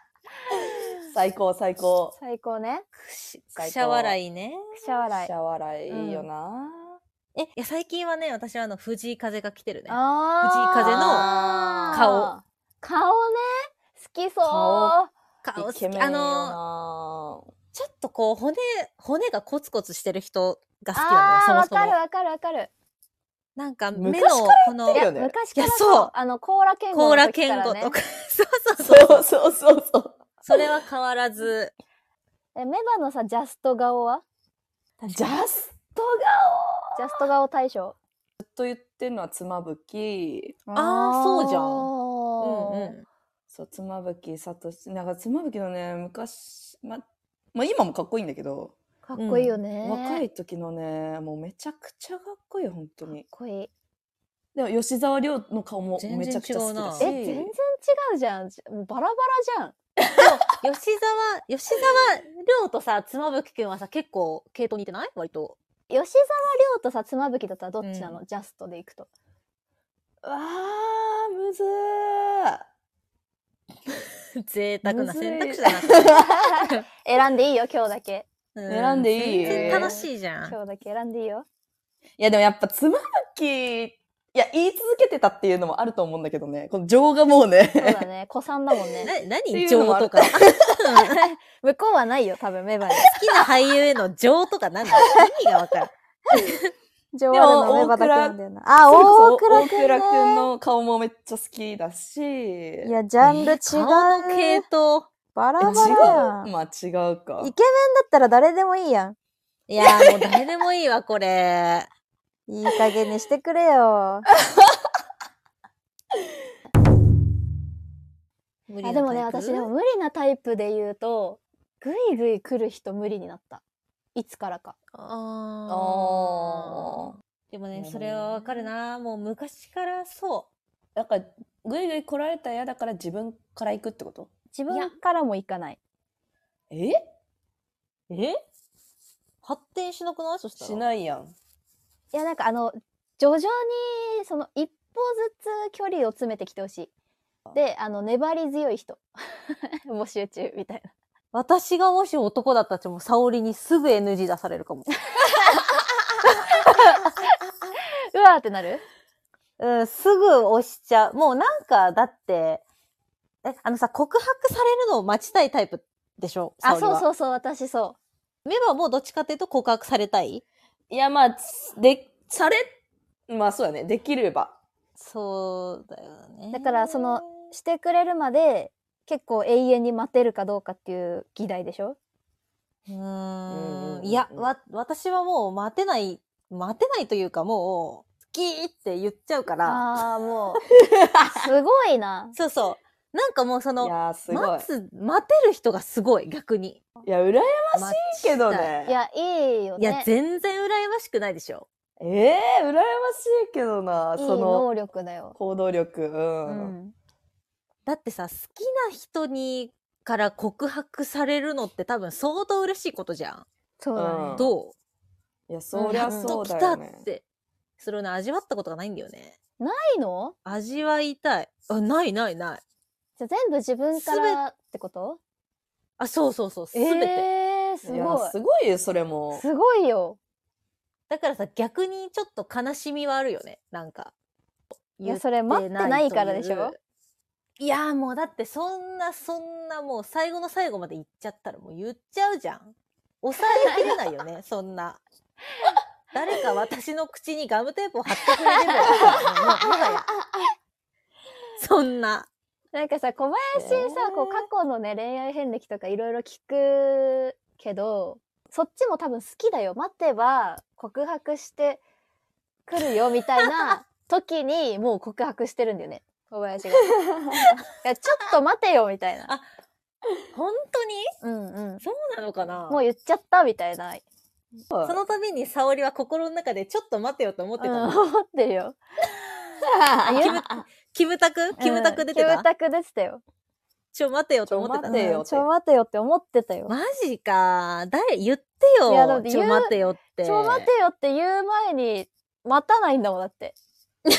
最高、最高。最高ね。くし最高くしゃ笑いね。くしゃ笑い。シャワラいいよな。え、いや最近はね、私はあの、藤井風が来てるね。あー藤井風のあー顔ね。好きそう顔。顔好イケメき。ンよあの、な。ちょっとこう、骨、骨がコツコツしてる人が好きあなあー、のよ、わそもかそるも。わかるわかる。なんか、目昔のか、このい、やいよや、ね昔からいやそうそうあの、コーラ健コ吾ーのラ時か健ら、吾ね。とか、そうそうそう。そうそうそうそう。それは変わらず、え、メバのさ、ジャスト顔はジャスト顔ジャスト顔大賞。と言ってんのは妻夫木。あーそうじゃんんうんうんそう、妻夫木聡。なんか妻夫木のね、昔、ま、まあ今もかっこいいんだけど、かっこいいよね。若かっい時のね、もうめちゃくちゃかっこいい、本当に。こいい。でも吉沢亮の顔も全然めちゃくちゃ好きだし。え、全然違うじゃん。じもうバラバラじゃん。吉沢、吉沢亮とさ、妻夫木くんはさ、結構系統似てない割と。吉沢亮とさ、妻夫木だったらどっちなの、ジャストでいくと。 うわー、むずー。贅沢な選択肢だな。選んでいいよ、今日だけ。う選んでいい全然楽しいじゃん。今日だけ選んでいいよ。いや、でもやっぱ妻夫木、いや、言い続けてたっていうのもあると思うんだけどね、この情がもうそうね、だね。子さんだもんね。な、てい何うのも情あるとか。好 向こうはないよ、多分、メ バに。きな俳優への情とかなんだ意味がわからん。上腕のメバだけなんだよな。あ、そ 大れこそ倉くん、ね。大倉くんの顔もめっちゃ好きだし。いや、ジャンル違顔の系う。統。バラ違うバラやん。イケメンだまあ違うか。ったら誰でもいいやん。いやーもう誰でもいいわ、これ。いい加減にしてくれ よ。無あなでもね、タイプ私でも無理なタイプで言うと、ぐいぐい来る人無理になった。いつからか。あー。ああ。でもなるね、ほどねそれはわかるな。もう昔からそだから、ぐいぐい来られたら嫌だから自分から行くってこと自分からも行かない。えう。え発展しなくないそしたら。しないやん。いや、なんかあの、徐々に、その、一歩ずつ距離を詰めてきてほしい。で、あの、粘り強い人。 募集中、みたいな。私がもし男だったら、もう沙織にすぐ NG 出されるかも。うわーってなる うん、すぐ押しちゃう。もうなんか、だって、え、あのさ、告白されるのを待ちたいタイプでしょあ、そうう。そうそう、私そメバはもうどっちかっていうと告白されたいいや、まあ、つで、され、まあそうだね。できれば。そうだよね。だからその、う。してくれるまで、結構永遠に待てるかどうかっていう議題でしょううんうんうーんん。いや、わ、私はもう待てない、待てないというかもう、好きって言っちゃうから、ああ、もう、すごいな。そうそう。なんかもうそいの、やー、すごい。待つ、待てる人がすごい、逆に。いや、羨まし待いけどちたい。ね。いや、いいよいやね、。全然羨ましくないでしょ。ええー、羨ましいけどな。いいその能力だよ。行動力。うん。うん。だってさ、好きな人に、から告白されるのって多分相当嬉しいことじゃん。そうだね。うんどういや、そりゃそうだやよっと来ねたっ。て。それをね、味わったことがないんだよね。ないの味わいたい。あ、ないないない。じゃあ全部自分からってことあ、そうそうそう、すべて。えー、すいやご、い。すごいよ、それも。すごいよ。だからさ、逆にちょっと悲しみはあるよね。なんか。いや、それ待ってないからでし言っょてないといういやーもうだってそんなそんなもう最後の最後まで言っちゃったらもう言っちゃうじゃん。抑えきれないよ ね、そんな。誰か私の口にガムテープを貼ってくれればいいからねもうもはや。そんな。なんかさ、小林さ、こう過去のね、恋愛遍歴とかいろいろ聞くけど、そっちも多分好きだよ。待てば告白してくるよみたい な時にもう告白してるんだよね。小林が。いやちょっと待てよみたいな。あ本当にうんうん。そうなのかなもう言っちゃったみたいな。その度に沙織は心の中でちょっと待てよと思ってたうんの。思ってる よ。あ、言うあキムタクキムタク出てキた、ムタク出てたよ。ちょ待てよと思ってちたょ待てようんちょ待てよって思ってたよ。マジか。誰、言っていやだっよ。てちょ言う待てよって。ちょ待てよって言う前に待たないんだもんだって。